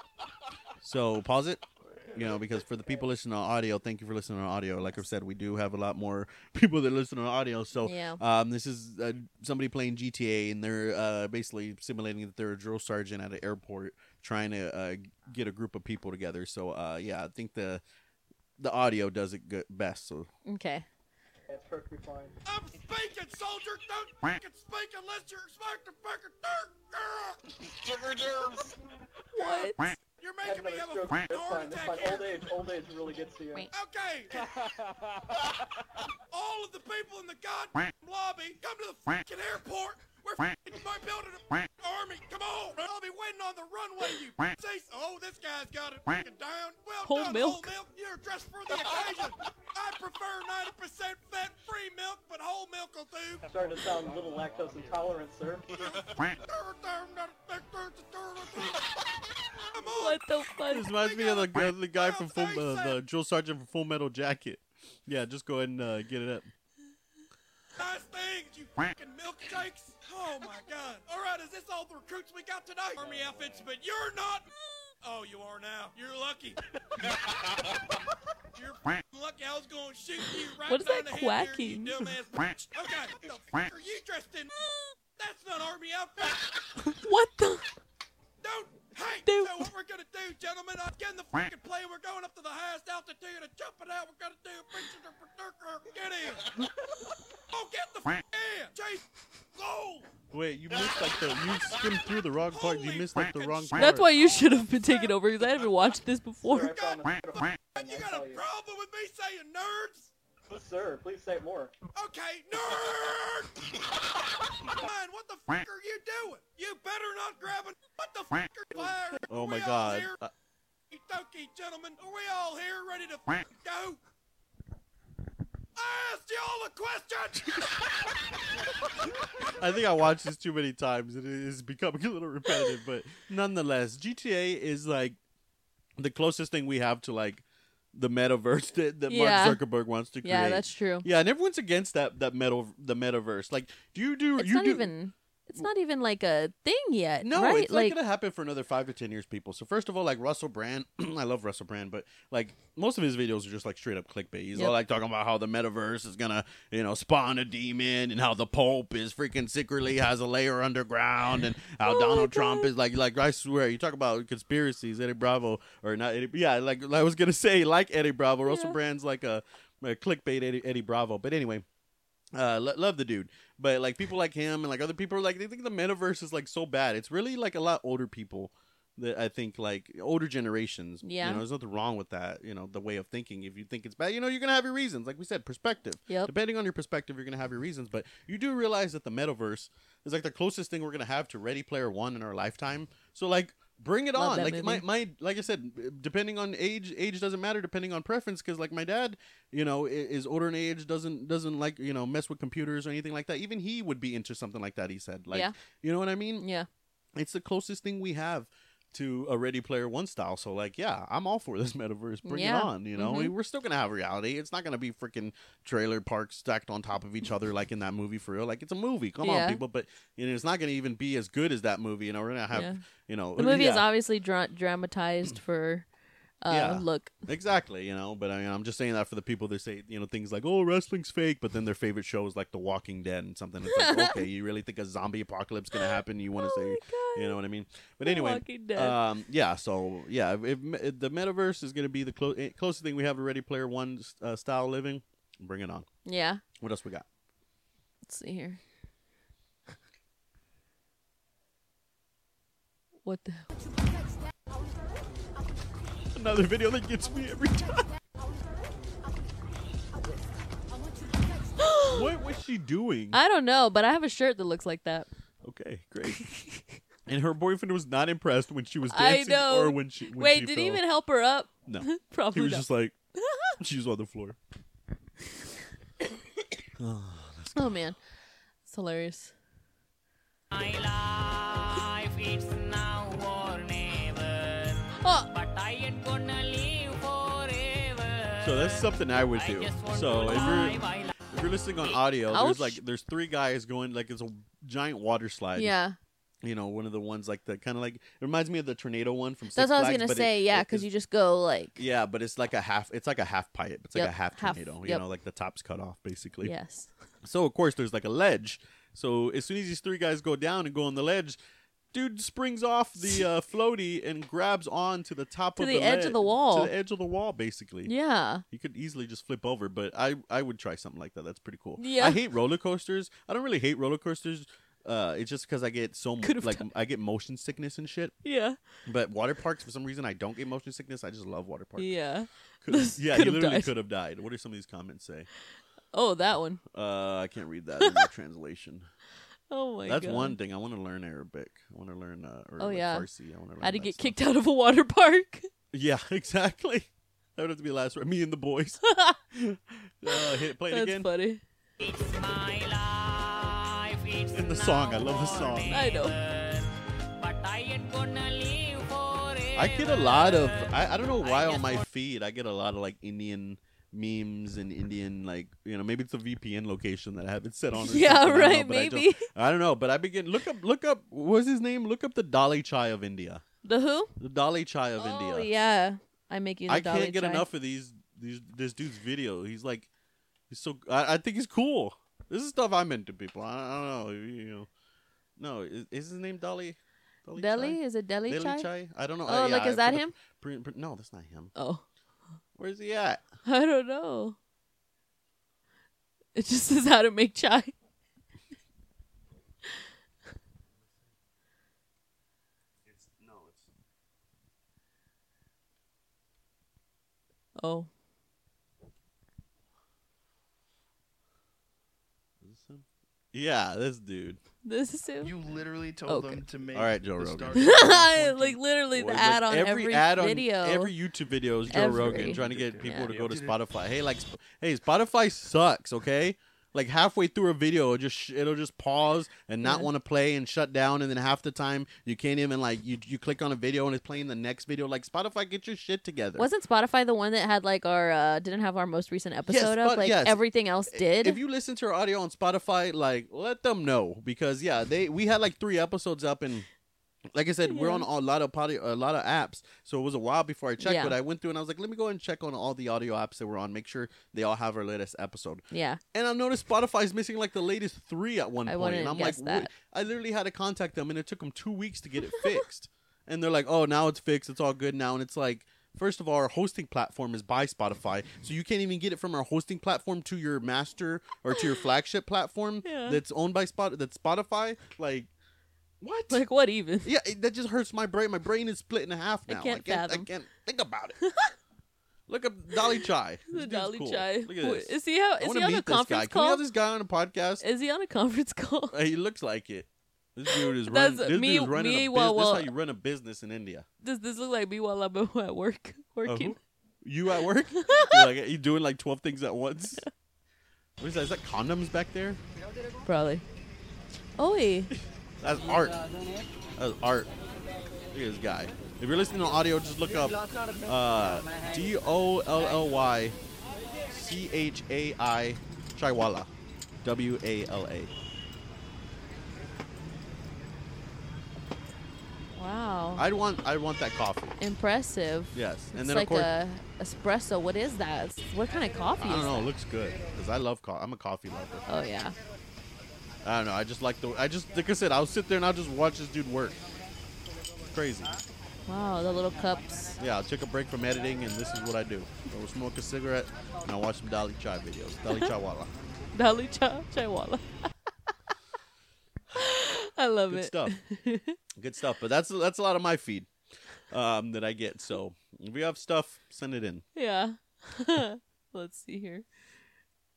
So pause it. You know, because for the people listening on audio, thank you for listening on audio. Like I've said, we do have a lot more people that listen on audio. So Yeah. um, this is uh, somebody playing GTA, and they're uh, basically simulating that they're a drill sergeant at an airport trying to uh, get a group of people together. So uh, yeah, I think the the audio does it good, best. So okay. That's perfectly fine. I'm speaking, soldier. Don't fucking speak unless you're smoking fucking dirt. Jigger jigger. What? You're Have making me another stroke. have a fucking That's heart fine. That's attack fine. here. Old age, old age really gets to you. Wait. Okay, all of the people in the goddamn lobby, come to the fucking airport. We're fucking building a fucking army. Come on, I'll be waiting on the runway. You see? Oh, this guy's got it fucking down. Well Whole done, milk. whole milk. You're dressed for the occasion. I prefer 90% fat-free milk, but whole milk will do. Starting to sound a little lactose intolerant, sir. Come on, What the fuck? This reminds me of the, the, the guy from Full, Hey, uh, Sam. the drill sergeant from Full Metal Jacket. Yeah, just go ahead and uh, get it up. Nice things, you fucking milkshakes. Oh my god. Alright, is this all the recruits we got tonight? Army outfits, but you're not. Oh, you are now. You're lucky. you're fucking lucky. I was gonna shoot you right What is down that the head there, you quacking? dumbass bitch. Okay, what the fuck are you dressed in? That's not army outfit. What the? Don't. Hey, Dude. so what we're gonna do, gentlemen? I'm getting the fucking plane. We're going up to the highest altitude and jumping out. We're gonna do a picture of Get in. oh, get the fuck in. Chase. Go. Wait, you missed like the you skimmed through the wrong part. You missed like the wrong part. That's why you should have been taken over because I haven't watched this before. Sir, I found a better one, And you I'll got a tell you. problem with me saying nerds? Sir, please say it more. Okay, nerd. Man, what the fuck are you doing? You better not grab a. What the fuck are fired? Oh Are my we all god. here? Uh, Okey-dokey, gentlemen, are we all here ready to f- go? I asked y'all a question! I think I watched this too many times. It is becoming a little repetitive, but nonetheless, GTA is like the closest thing we have to like the metaverse that, that Yeah. Mark Zuckerberg wants to create. Yeah, that's true. yeah, and everyone's against that that meta the metaverse. Like, do you do It's you not do even. It's not even like a thing yet, No, right? it's not gonna happen for another five to ten years, people. So first of all, like Russell Brand, I love Russell Brand, but like most of his videos are just like straight up clickbait. He's Yep. all like talking about how the metaverse is gonna, you know, spawn a demon, and how the Pope is freaking secretly has a layer underground, and how Oh my Donald God. Trump is like, like I swear, you talk about conspiracies, Eddie Bravo or not? Eddie, yeah, like I was gonna say, like Eddie Bravo, Russell Yeah. Brand's like a, a clickbait Eddie, Eddie Bravo, but anyway. Uh, lo- love the dude, but like people like him and like other people are like they think the metaverse is like so bad. It's really like a lot older people that I think like older generations. Yeah. you know, there's nothing wrong with that. You know, the way of thinking. If you think it's bad, you know, you're gonna have your reasons. Like we said, perspective. Yep. Depending on your perspective, you're gonna have your reasons. But you do realize that the metaverse is like the closest thing we're gonna have to Ready Player One in our lifetime. So like. Bring it Love on! that Like my, movie. my like I said, depending on age, age doesn't matter. Depending on preference, because like my dad, you know i- is older in age doesn't doesn't like you know mess with computers or anything like that even he would be into something like that he said like Yeah. you know what i mean yeah. it's the closest thing we have to a ready player one style so like yeah i'm all for this metaverse bring Yeah. it on you know Mhm. we're still gonna have reality it's not gonna be freaking trailer parks stacked on top of each other like in that movie for real like it's a movie come Yeah. on people but you know, it's not gonna even be as good as that movie you know we're gonna have Yeah. you know The movie Oh, yeah. is obviously dra- dramatized for uh, Yeah. look. Exactly, you know, but I mean, I'm just saying that for the people that say, you know, things like, oh, wrestling's fake, but then their favorite show is like The Walking Dead and something. It's like, okay, you really think a zombie apocalypse going to happen? You want to Oh my say, God. you know what I mean? But The anyway, Walking Dead. um, yeah, so yeah, if, if the metaverse is going to be the clo- eh, closest thing we have to Ready Player One uh, style living, bring it on. Yeah. What else we got? Let's see here. What the? Another video that gets me every time. what was she doing? I don't know, but I have a shirt that looks like that. Okay, great. and her boyfriend was not impressed when she was I dancing know. or when she. When Wait, she did fell. he even help her up? No, he Probably was not. just like she was on the floor. oh man, it's hilarious. My life it's now or never. Oh, But I ain't gonna live forever. So that's something I would I do. just want So to live if you're my life. if you're listening on audio, there's Ouch. like there's three guys going like it's a giant water slide. yeah, you know one of the ones like the kind of like it reminds me of the tornado one from. Six that's what I was Flags, gonna but it- say. yeah, it because is- you just go like. Yeah, but it's like a half. It's like a half pipe. It's like Yep, a half half- tornado. You yep. know, like the top's cut off basically. Yes. So of course there's like a ledge. So as soon as these three guys go down and go on the ledge, dude springs off the uh, floaty and grabs on to the top To of the edge of led- the wall. To the edge of the wall, basically. Yeah. You could easily just flip over, but I I would try something like that. That's pretty cool. Yeah. I hate roller coasters. I don't really hate roller coasters. Uh, it's just because I get so mo- Could've like done- I get motion sickness and shit. Yeah. But water parks, for some reason, I don't get motion sickness. I just love water parks. Yeah. Could- yeah, you could've literally died. could have died. What do some of these comments say? Oh, that one. Uh, I can't read that in the translation. Oh my That's god. one thing. I want to learn Arabic. I want to learn uh, or Oh, like yeah. Farsi. I want to learn. How to that get stuff. kicked out of a water park. Yeah, exactly. That would have to be the last. word. Me and the boys. uh, hit, play it That's again. funny. It's my life. It's In the song, I now love the or song. I know. never. But I ain't gonna live forever. I get a lot of I, I don't know why on my feed I get a lot of like Indian memes and Indian like you know maybe it's a VPN location that I haven't set on. Or yeah, something, I don't know, right. but I don't- Maybe I don't know, but I begin look up look up what's his name? Look up the Dalai Chai of India. the Who? The Dalai Chai of oh India. yeah, I make you. The I can't Dolly get Chai. enough of these these this dude's video. He's like he's so I, I think he's cool. This is stuff I'm into people. I, I don't know, you know. No, is, is his name Dolly? Delhi is it Delhi, Delhi Chai? Chai? I don't know. Oh, Uh, yeah, like I is that put a him? pre- pre- no, that's not him. Oh, Where's he at? I don't know. It just says how to make chai. It's, no, it's Oh, is this him? Yeah, this dude. this is him. You literally told Okay. them to make. All right, Joe the Rogan. Star Trek I- pointy- like literally Well, the it's ad like on every, ad on video. every YouTube video is Joe Every. Rogan trying to get people to Yeah. go to Spotify. Hey, like, Sp- hey, Spotify sucks. Okay, like halfway through a video, it'll just sh- it'll just pause and not Yeah. want to play and shut down, and then half the time you can't even like you you click on a video and it's playing the next video. Like Spotify, get your shit together. Wasn't Spotify the one that had like our uh didn't have our most recent episode Spot- of like yes. everything else did? If you listen to our audio on Spotify, like let them know because yeah, they we had like three episodes up and like I said, we're Yeah. on a lot of podi- a lot of apps, so it was a while before I checked. Yeah. But I went through and I was like, let me go and check on all the audio apps that we're on, make sure they all have our latest episode. yeah. And I noticed Spotify's missing like the latest three at one I point, wouldn't and I'm guess like, that. Wait. I literally had to contact them, and it took them two weeks to get it fixed. and they're like, oh, now it's fixed, it's all good now, and it's like. First of all, our hosting platform is by Spotify, so you can't even get it from our hosting platform to your master or to your flagship platform Yeah. that's owned by Spot that's Spotify. Like, what? Like what even? Yeah, it, that just hurts my brain. My brain is split in half I now. can't fathom. I can't think about it. Look up Dolly Chai. This The dude's Dolly cool. Chai. Look at Who- this. Is he how I is want he to on meet a this guy. conference Can we call? have this guy on a podcast? Is he on a conference call? Uh, He looks like it. This dude is That's running. This me- dude is running me a business. while- This is how while- you run a business in India. Does this look like me while I'm at work Uh, working? who? You at work? You're like you doing like twelve things at once. What is that? Is that condoms back there? Probably. Oi. That's art. That's art. Look at this guy. If you're listening to audio, just look up uh, D O L L Y C H A I Chaiwala. W A L A. Wow. I'd want I'd want that coffee. Impressive. Yes. And it's then like of course a espresso. What is that? It's- What kind of coffee I don't is know. that? It looks good because I love coffee. I'm a coffee lover. Oh yeah. I don't know. I just like the. I just like I said. I'll sit there and I'll just watch this dude work. It's crazy. Wow, the little cups. Yeah. I'll take a break from editing and this is what I do. I'll smoke a cigarette and I'll watch some Dolly Chai videos. Dolly Chai Wala. Dali Cha Chaiwala. I love Good it. stuff. Good stuff. But that's that's a lot of my feed um, that I get. So if you have stuff, send it in. yeah. Let's see here.